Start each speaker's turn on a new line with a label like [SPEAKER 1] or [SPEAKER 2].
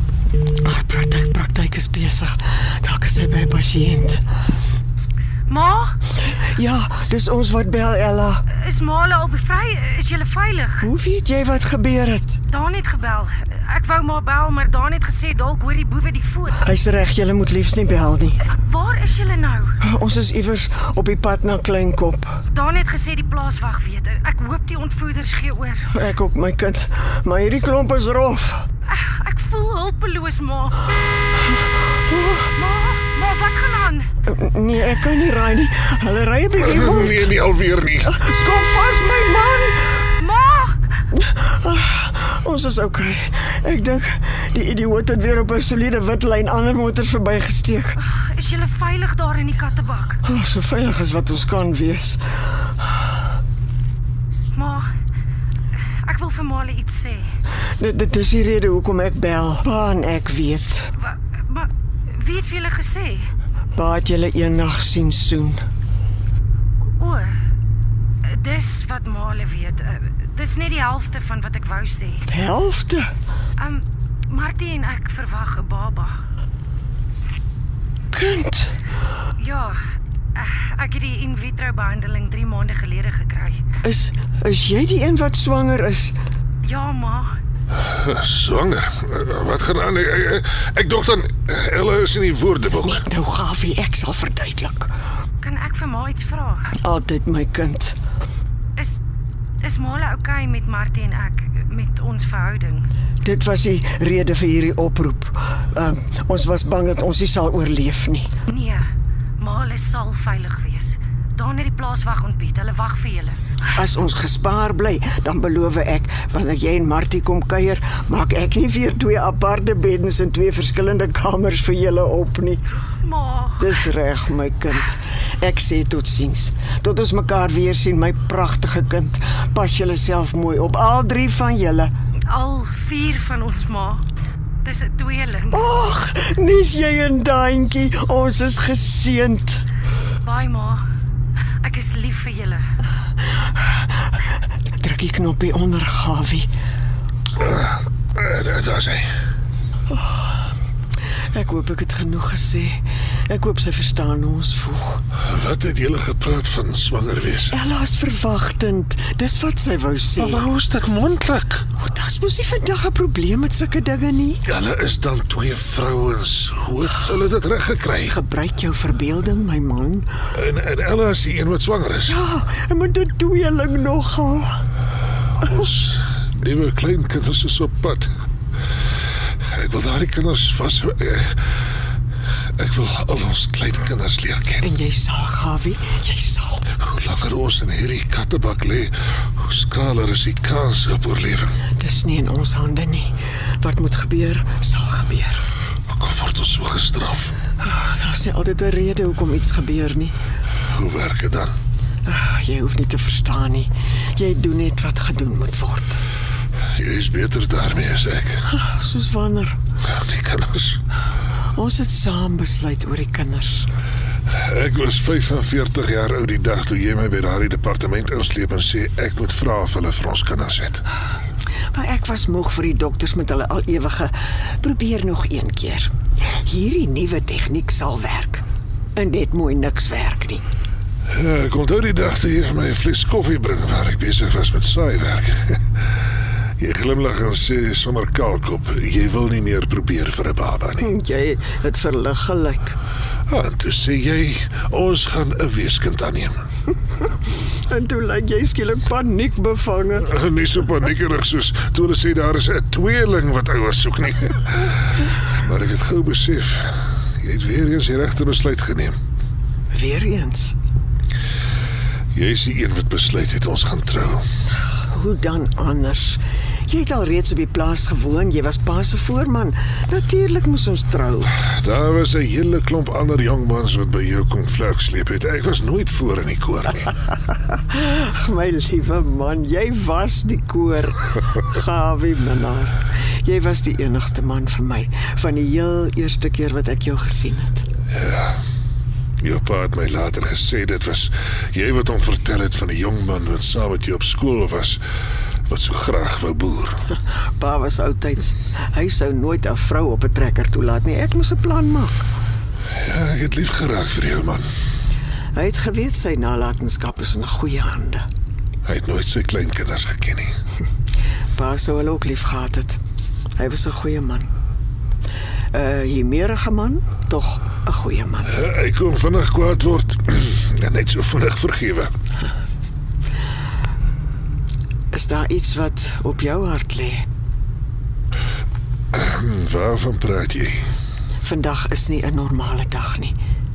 [SPEAKER 1] Haar praktyk, praktyk is besig. Dalk is sy by 'n pasiënt.
[SPEAKER 2] Ma,
[SPEAKER 1] Ja, dis ons wat bel Ella.
[SPEAKER 2] is Male al bevry? Is jy veilig?
[SPEAKER 1] Hoe weet jy wat gebeur het?
[SPEAKER 2] Daan het gebel. Ek wou maar bel, maar Daan het gesê dalk hoor die boewe die foon.
[SPEAKER 1] Hy's reg, jy moet liefs nie bel nie.
[SPEAKER 2] Waar is julle nou?
[SPEAKER 1] Ons is iewers op die pad na Kleinkop.
[SPEAKER 2] Daan het gesê die plaaswag weet. Ek hoop die ontvoerders gee oor.
[SPEAKER 1] Ek ook my kind, maar hierdie klomp is rof.
[SPEAKER 2] Ek voel hulpeloos, ma. Ma, ma, wat gaan aan?
[SPEAKER 1] Nee, ek kan nie ry nie. Hulle ry 'n bietjie
[SPEAKER 3] Nee,
[SPEAKER 1] rond.
[SPEAKER 3] nie alweer nie.
[SPEAKER 1] Skop vas my man.
[SPEAKER 2] Ma,
[SPEAKER 1] Ons is oukei. Okay. Ek dink die idioot het weer op 'n soliede wit lyn ander motors verbygesteek.
[SPEAKER 2] is julle veilig daar in die kattebak?
[SPEAKER 1] Oh, so veilig as wat ons kan wees.
[SPEAKER 2] Ma, ek wil vir Male iets sê.
[SPEAKER 1] Dit dit is die rede hoekom ek bel. Baan ek weet.
[SPEAKER 2] Wa- Maar wie het vir julle gesê?
[SPEAKER 1] Baat julle eendag sien soen.
[SPEAKER 2] O. Dis wat Male weet. Eh, Dis net die helfte van wat ek wou sê.
[SPEAKER 1] Helfte.
[SPEAKER 2] Um Martie en ek verwag 'n baba.
[SPEAKER 1] Kind.
[SPEAKER 2] Ja, eh, ek het die in vitro behandeling 3 maande gelede gekry.
[SPEAKER 1] Is is jy die een wat swanger is?
[SPEAKER 2] Ja, ma.
[SPEAKER 3] Swanger. Eh, Wat gaan aan? Ek, ek, ek dog dan eh, Ella is in die woordeboek.
[SPEAKER 1] Nou Gawie, ek sal verduidelik.
[SPEAKER 2] Kan ek vir ma iets vra?
[SPEAKER 1] Altyd my kind.
[SPEAKER 2] Is is Male oukei okay met Martie en ek met ons verhouding?
[SPEAKER 1] Dit was die rede vir hierdie oproep. Um, ons was bang dat ons nie sal oorleef nie.
[SPEAKER 2] Nee. Male sal veilig wees. Daar net die plaaswag ontbied. Hulle wag vir julle.
[SPEAKER 1] As ons gespaar bly, dan beloof ek, wanneer jy en Martie kom kuier, maak ek nie weer twee aparte beddens in twee verskillende kamers vir julle op nie.
[SPEAKER 2] Ma,
[SPEAKER 1] Dis reg, my kind. Ek sê totsiens. Tot ons mekaar weer sien, my pragtige kind. Pas julleself mooi op, al drie van julle.
[SPEAKER 2] al vier van ons ma. Dis 'n tweeling.
[SPEAKER 1] Ag, nes jy en Daantjie, ons is geseënd.
[SPEAKER 2] Bye ma. Ek is lief vir julle.
[SPEAKER 1] Druk die knoppie onder Gawie.
[SPEAKER 3] Eh, Daar is hy.
[SPEAKER 1] Ek hoop ek het genoeg gesê. Ek hoop sy verstaan hoe ons voel.
[SPEAKER 3] Wat het julle gepraat van swanger wees?
[SPEAKER 1] Ella is verwagtend. Dis wat sy wou sê.
[SPEAKER 3] Hoe is dit moontlik?
[SPEAKER 1] Daar's mos nie vandag 'n probleem met sulke dinge nie.
[SPEAKER 3] Hulle is dan twee vrouens. Hoe het hulle dit reg gekry?
[SPEAKER 1] Gebruik jou verbeelding, my man.
[SPEAKER 3] En en Ella is die een wat swanger is.
[SPEAKER 1] Ja, en met 'n tweeling nogal.
[SPEAKER 3] Ons nuwe kleinkinders is op pad. Ek wil daardie kinders vas eh, Ek wil al ons kleinkinders leer ken.
[SPEAKER 1] En jy sal, Gawie, jy sal.
[SPEAKER 3] Hoe langer ons in hierdie kattebak lê, hoe skraler is die kans op oorlewing.
[SPEAKER 1] Dis nie in ons hande nie. Wat moet gebeur, sal gebeur.
[SPEAKER 3] Kom word ons so gestraf.
[SPEAKER 1] Daar's nie altyd 'n rede hoekom iets gebeur nie.
[SPEAKER 3] Hoe werk dit dan?
[SPEAKER 1] Ag, jy hoef nie te verstaan nie. Jy doen net wat gedoen moet word.
[SPEAKER 3] Jy is beter daarmee as ek.
[SPEAKER 1] Soos wanneer
[SPEAKER 3] Die kinders.
[SPEAKER 1] ons het saam besluit oor die kinders.
[SPEAKER 3] Ek was 45 jaar oud die dag toe jy my by daardie departement insleep en sê ek moet vra of hulle vir ons kinders het.
[SPEAKER 1] Maar ek was moeg vir die dokters met hulle al ewige probeer nog een keer. Hierdie nuwe tegniek sal werk. En dit moet niks werk nie.
[SPEAKER 3] Ja, ek onthou die dag toe jy vir my 'n fles koffie bring waar ek besig was met saaiwerk. jy glimlag en sê sommer kalkop, jy wil nie meer probeer vir 'n baba nie.
[SPEAKER 1] En jy het verlig gelyk.
[SPEAKER 3] Ah, en toe sê jy, ons gaan 'n weeskind aanneem.
[SPEAKER 1] En toe lyk jy skielik paniek bevange.
[SPEAKER 3] Eh, nie so paniekerig soos toe hulle sê daar is 'n tweeling wat ouers soek nie. maar ek het gou besef, jy het weer eens die regte besluit geneem.
[SPEAKER 1] Weereens,
[SPEAKER 3] Jy is die een wat besluit het ons gaan trou.
[SPEAKER 1] hoe dan anders? Jy het al reeds op die plaas gewoon, jy was pa se voorman. Natuurlik moes ons trou.
[SPEAKER 3] Daar was 'n hele klomp ander jong mans wat by jou kom vlerk sleep het. Ek was nooit voor in die koor nie.
[SPEAKER 1] Ag my liewe man, jy was die koor Gawie Minnar. Jy was die enigste man vir my van die heel eerste keer wat ek jou gesien het.
[SPEAKER 3] Jou pa het my later gesê dit was jy wat hom vertel het van die jong man wat saam met jou op skool was wat so graag wou boer.
[SPEAKER 1] Pa was oudtyds. Hy sou nooit 'n vrou op 'n trekker toelaat nie. Ek moes 'n plan maak.
[SPEAKER 3] Ja, ek het lief geraak vir jou man.
[SPEAKER 1] Hy het geweet sy nalatenskap is in goeie hande.
[SPEAKER 3] Hy het nooit sy kleinkinders geken nie.
[SPEAKER 1] Pa sou hulle ook lief gehad het. Hy was 'n goeie man. 'n Hiermerige man, tog 'n goeie man.
[SPEAKER 3] Ja, Hy kon vinnig kwaad word en net so vinnig vergewe.
[SPEAKER 1] Is daar iets wat op jou hart lê?
[SPEAKER 3] Hm, Waarvan praat jy?
[SPEAKER 1] Vandag is nie 'n normale dag nie.